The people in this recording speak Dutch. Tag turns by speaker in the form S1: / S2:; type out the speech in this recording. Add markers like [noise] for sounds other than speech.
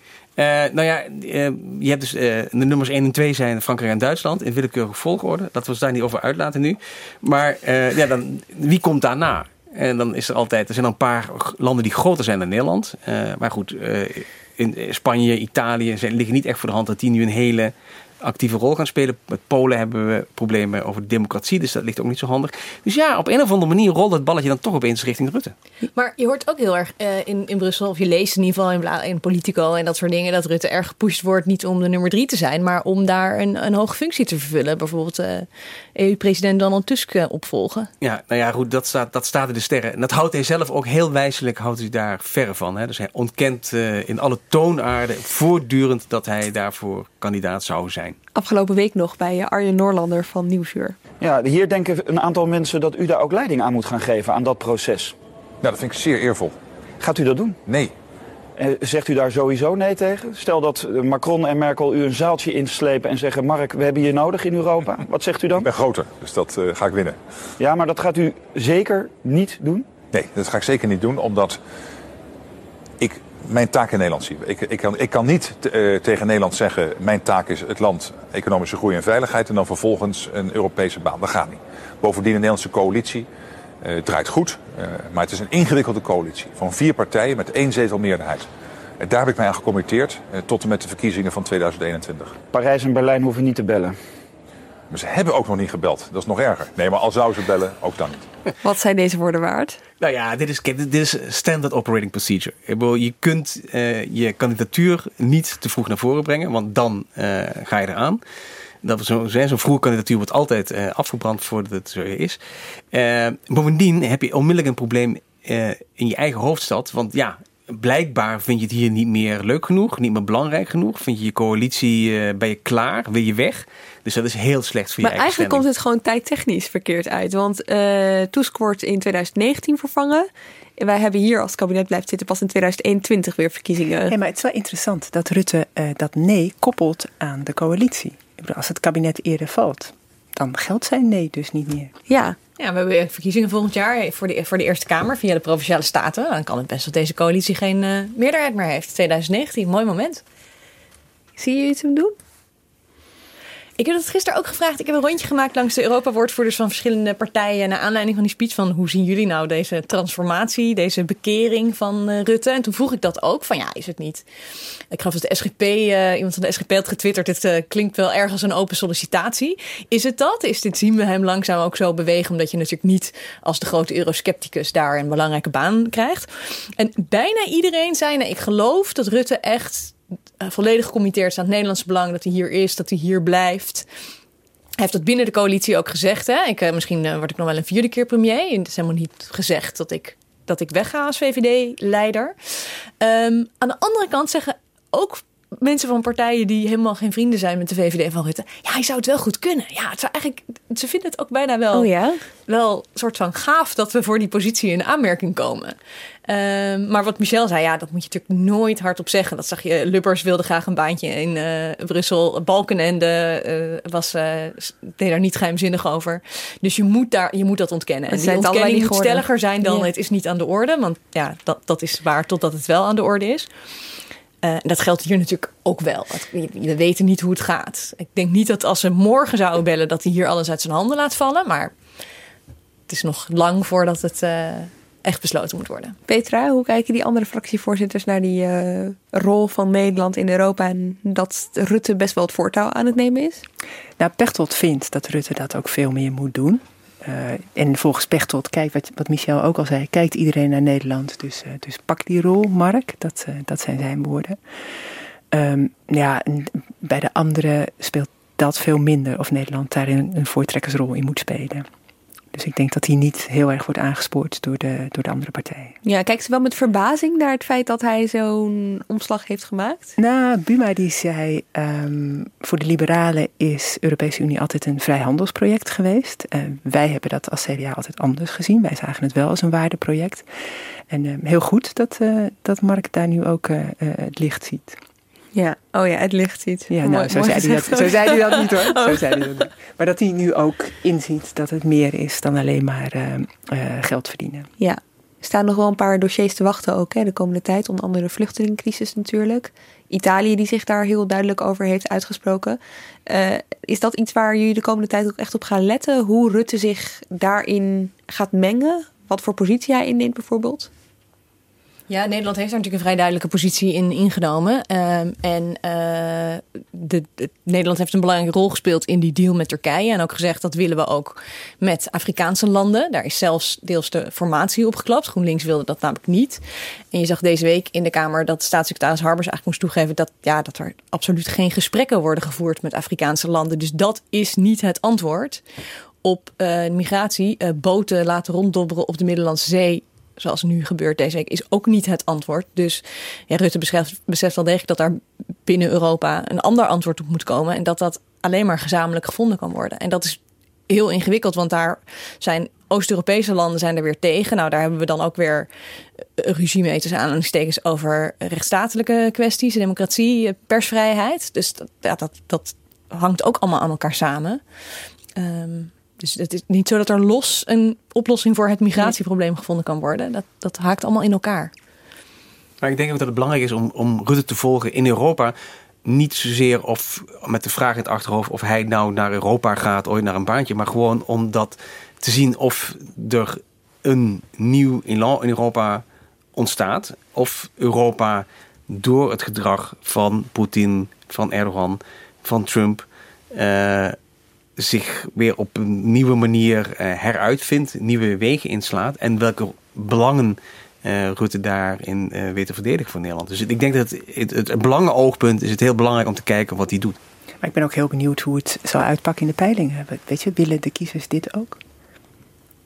S1: Uh, nou ja, uh, je hebt dus uh, de nummers 1 en 2 zijn Frankrijk en Duitsland in willekeurige volgorde. Dat we daar niet over uitlaten nu. Maar ja, dan, wie komt daarna? En dan is er altijd, er zijn een paar landen die groter zijn dan Nederland. maar goed, in Spanje, Italië zijn, liggen niet echt voor de hand dat die nu een hele actieve rol gaan spelen. Met Polen hebben we problemen over democratie, dus dat ligt ook niet zo handig. Dus ja, op een of andere manier rolt het balletje dan toch opeens richting Rutte.
S2: Maar je hoort ook heel erg uh, in, in Brussel, of je leest in ieder geval in, in Politico en dat soort dingen, dat Rutte erg gepusht wordt niet om de nummer drie te zijn, maar om daar een, een hoge functie te vervullen. Bijvoorbeeld uh, eh, EU-president Donald Tusk uh, opvolgen.
S1: Ja, nou ja, goed, dat staat, dat staat in de sterren. En dat houdt hij zelf ook heel wijselijk, houdt hij daar verre van. Hè? Dus hij ontkent in alle toonaarden voortdurend dat hij daarvoor kandidaat zou zijn
S3: afgelopen week nog bij Arjen Noorlander van Nieuwsuur.
S4: Ja, hier denken een aantal mensen dat u daar ook leiding aan moet gaan geven aan dat proces.
S5: Ja, dat vind ik zeer eervol.
S4: Gaat u dat doen?
S5: Nee.
S4: Eh, zegt u daar sowieso nee tegen? Stel dat Macron en Merkel u een zaaltje inslepen en zeggen... Mark, we hebben je nodig in Europa. Wat zegt u dan? Ik
S5: ben groter, dus dat uh, ga ik winnen.
S4: Ja, maar dat gaat u zeker niet doen?
S5: Nee, dat ga ik zeker niet doen, omdat ik mijn taak in Nederland zien. Ik, ik, kan, ik kan niet uh, tegen Nederland zeggen: mijn taak is het land economische groei en veiligheid. en dan vervolgens een Europese baan. Dat gaat niet. Bovendien, de Nederlandse coalitie uh, draait goed. Uh, maar het is een ingewikkelde coalitie van vier partijen met één zetel meerderheid. En daar heb ik mij aan gecommitteerd tot en met de verkiezingen van 2021.
S4: Parijs en Berlijn hoeven niet te bellen.
S5: Maar ze hebben ook nog niet gebeld. Dat is nog erger. Nee, maar al zouden ze bellen, ook dan niet.
S3: Wat zijn deze woorden waard?
S1: Nou ja, dit is, dit is standard operating procedure. Je kunt uh, je kandidatuur niet te vroeg naar voren brengen, want dan uh, ga je eraan. Dat zo, zo'n vroege kandidatuur wordt altijd uh, afgebrand voordat het zo is. bovendien heb je onmiddellijk een probleem in je eigen hoofdstad. Want ja, blijkbaar vind je het hier niet meer leuk genoeg, niet meer belangrijk genoeg. Vind je je coalitie, uh, ben je klaar, wil je weg. Dus dat is heel slecht voor je
S3: maar eigenlijk komt het gewoon tijdtechnisch verkeerd uit. Want uh, Tusk wordt in 2019 vervangen. En wij hebben hier als het kabinet blijft zitten pas in 2021 weer verkiezingen.
S6: Hey, maar het is wel interessant dat Rutte uh, dat nee koppelt aan de coalitie. Ik bedoel, als het kabinet eerder valt, dan geldt zijn nee dus niet meer.
S3: Ja,
S2: ja, we hebben verkiezingen volgend jaar voor de, voor de Eerste Kamer via de Provinciale Staten. Dan kan het best dat deze coalitie geen uh, meerderheid meer heeft. 2019, mooi moment.
S3: Zie je iets hem doen?
S2: Ik heb het gisteren ook gevraagd. Ik heb een rondje gemaakt langs de Europa-woordvoerders van verschillende partijen. Naar aanleiding van die speech van hoe zien jullie nou deze transformatie, deze bekering van uh, Rutte? En toen vroeg ik dat ook van ja, is het niet? Ik geloof dat de SGP, uh, iemand van de SGP had getwitterd, dit uh, klinkt wel erg als een open sollicitatie. Is het dat? Is dit, zien we hem langzaam ook zo bewegen, omdat je natuurlijk niet als de grote euroscepticus daar een belangrijke baan krijgt? En bijna iedereen zei, nou, ik geloof dat Rutte echt volledig gecommitteerd is aan het Nederlandse belang. Dat hij hier is, dat hij hier blijft. Hij heeft dat binnen de coalitie ook gezegd. Hè? Ik, uh, misschien uh, word ik nog wel een vierde keer premier. Het is helemaal niet gezegd dat ik, dat ik wegga als VVD-leider. Um, aan de andere kant zeggen ook mensen van partijen die helemaal geen vrienden zijn met de VVD van Rutte. Ja, hij zou het wel goed kunnen. Ja, het zou eigenlijk, ze vinden het ook bijna wel,
S3: oh ja?
S2: wel een soort van gaaf dat we voor die positie in aanmerking komen. Um, maar wat Michel zei, ja, dat moet je natuurlijk nooit hardop zeggen. Dat zag je, Lubbers wilde graag een baantje in uh, Brussel. Balkenende uh, was, uh, deed daar niet geheimzinnig over. Dus je moet, daar, je moet dat ontkennen. En die ontkenning moet stelliger zijn dan ja. het is niet aan de orde. Want ja, dat, dat is waar totdat het wel aan de orde is. Uh, dat geldt hier natuurlijk ook wel. We weten niet hoe het gaat. Ik denk niet dat als ze morgen zouden bellen, dat hij hier alles uit zijn handen laat vallen. Maar het is nog lang voordat het uh, echt besloten moet worden.
S3: Petra, hoe kijken die andere fractievoorzitters naar die uh, rol van Nederland in Europa en dat Rutte best wel het voortouw aan het nemen is?
S6: Nou, Pechtold vindt dat Rutte dat ook veel meer moet doen. Uh, en volgens Pechtold, kijk wat, wat Michel ook al zei, kijkt iedereen naar Nederland. Dus, uh, dus pak die rol, Mark. Dat, uh, dat zijn zijn woorden. Um, ja, bij de anderen speelt dat veel minder of Nederland daarin een voortrekkersrol in moet spelen. Dus ik denk dat hij niet heel erg wordt aangespoord door de, door de andere partijen.
S3: Ja, kijkt ze wel met verbazing naar het feit dat hij zo'n omslag heeft gemaakt?
S6: Nou, Buma die zei, um, voor de liberalen is Europese Unie altijd een vrijhandelsproject geweest. Uh, wij hebben dat als CDA altijd anders gezien. Wij zagen het wel als een waardeproject. En uh, heel goed dat, uh, dat Mark daar nu ook het licht ziet.
S3: Ja, oh ja, het licht ziet.
S6: Ja, nou, zo, zei hij dat, zo zei hij dat niet hoor. [laughs] Zo zei hij dat niet. Maar dat hij nu ook inziet dat het meer is dan alleen maar uh, uh, geld verdienen.
S3: Ja, er staan nog wel een paar dossiers te wachten ook hè, de komende tijd. Onder andere de vluchtelingencrisis natuurlijk. Italië die zich daar heel duidelijk over heeft uitgesproken. Uh, is dat iets waar jullie de komende tijd ook echt op gaan letten? Hoe Rutte zich daarin gaat mengen? Wat voor positie hij inneemt bijvoorbeeld?
S2: Ja, Nederland heeft daar natuurlijk een vrij duidelijke positie in ingenomen. Um, en uh, de, de, Nederland heeft een belangrijke rol gespeeld in die deal met Turkije. En ook gezegd dat willen we ook met Afrikaanse landen. Daar is zelfs deels de formatie opgeklapt. GroenLinks wilde dat namelijk niet. En je zag deze week in de Kamer dat staatssecretaris Harbers eigenlijk moest toegeven dat, ja, dat er absoluut geen gesprekken worden gevoerd met Afrikaanse landen. Dus dat is niet het antwoord op uh, migratie. Uh, boten laten ronddobberen op de Middellandse Zee zoals nu gebeurt deze week, is ook niet het antwoord. Dus ja, Rutte beseft, beseft wel degelijk dat daar binnen Europa een ander antwoord op moet komen. En dat dat alleen maar gezamenlijk gevonden kan worden. En dat is heel ingewikkeld, want daar zijn Oost-Europese landen zijn er weer tegen. Nou, daar hebben we dan ook weer ruzie mee tussen aanhalingstekens over rechtsstatelijke kwesties, democratie, persvrijheid. Dus dat, ja, dat, dat hangt ook allemaal aan elkaar samen. Um, dus het is niet zo dat er los een oplossing voor het migratieprobleem gevonden kan worden. Dat, dat haakt allemaal in elkaar.
S1: Maar ik denk ook dat het belangrijk is om, om Rutte te volgen in Europa. Niet zozeer of met de vraag in het achterhoofd of hij nou naar Europa gaat, ooit naar een baantje. Maar gewoon om dat te zien of er een nieuw in Europa ontstaat. Of Europa door het gedrag van Poetin, van Erdogan, van Trump. Uh, zich weer op een nieuwe manier uh, heruitvindt, nieuwe wegen inslaat en welke belangen uh, Rutte daarin uh, weet te verdedigen voor Nederland. Dus ik denk dat het, het, het, het belangenoogpunt is het heel belangrijk om te kijken wat hij doet.
S6: Maar ik ben ook heel benieuwd hoe het zal uitpakken in de peilingen. Weet je, willen de kiezers dit ook?